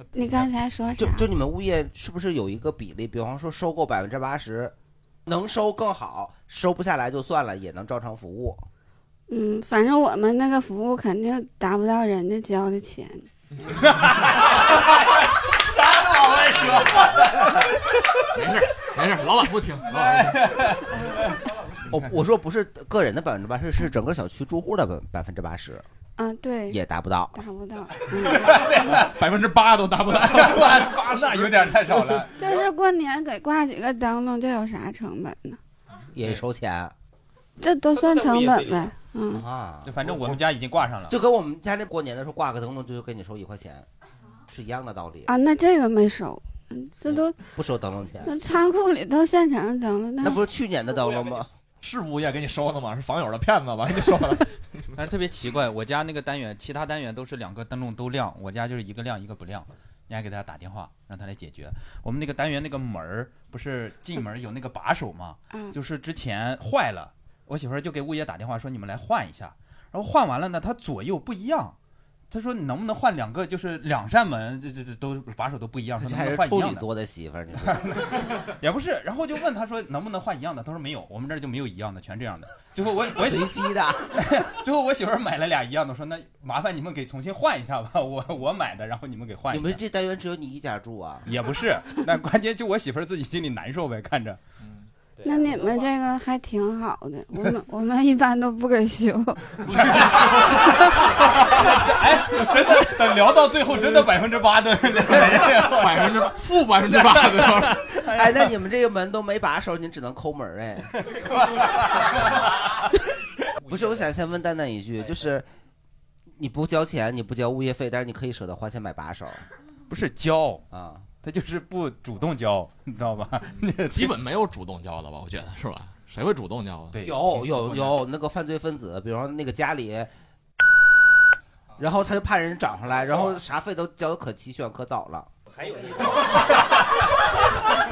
你刚才说啥就？就你们物业是不是有一个比例？比方说收购百分之八十，能收更好，收不下来就算了，也能照常服务。嗯，反正我们那个服务肯定达不到人家交 的钱，没事没事，老板不听，老板不 我哦我说不是个人的百分之八十，是整个小区住户的百百分之八十啊，对，也达不到。达 不到，嗯，听，百分之八都达不到，那有点太少了。就是过年给挂几个灯笼，这有啥成本呢？ 也收钱这都算成本呗，嗯。啊就反正我们家已经挂上了，就跟我们家那过年的时候挂个灯笼，就给你收一块钱，是一样的道理，啊，那这个没收，嗯这都不收灯笼钱。那仓库里都现成灯了，那那不是去年的灯笼吗？是物业给你收的吗？是访友的骗子吧？ 给你收的。 但是特别奇怪，我家那个单元，其他单元都是两个灯笼都亮，我家就是一个亮一个不亮。你还给他打电话让他来解决。我们那个单元那个门儿不是进门有那个把手吗？嗯就是之前坏了，我媳妇儿就给物业打电话说你们来换一下，然后换完了呢，它左右不一样。她说：“你能不能换两个，就是两扇门，这这这都把手都不一样，说这能不能还是换一处女样的？座的媳妇儿，你说也不是。”然后就问她说：“能不能换一样的？”她说：“没有，我们这儿就没有一样的，全这样的。”最后我我随机的， 最后我媳妇儿买了俩一样的，说：“那麻烦你们给重新换一下吧，我我买的，然后你们给换你一们下。这单元只有你一家住啊”？也不是，那关键就我媳妇儿自己心里难受呗，看着。那你们这个还挺好的，我们我们一般都不给修， 真的，等聊到最后，真的百分之八的 百分之八，负百分之八的， 哎，那你们这个门都没把手，你只能抠门儿哎。不是，我想先问蛋蛋一句，就是你不交钱，你不交物业费，但是你可以舍得花钱买把手不是交，啊？他就是不主动交，你知道吧？ 基本没有主动交的吧？我觉得是吧？谁会主动交啊？对有有有那个犯罪分子，比方那个家啊里，然后他就怕人找上来，然后啥费都交的可齐全可早了。还有一个，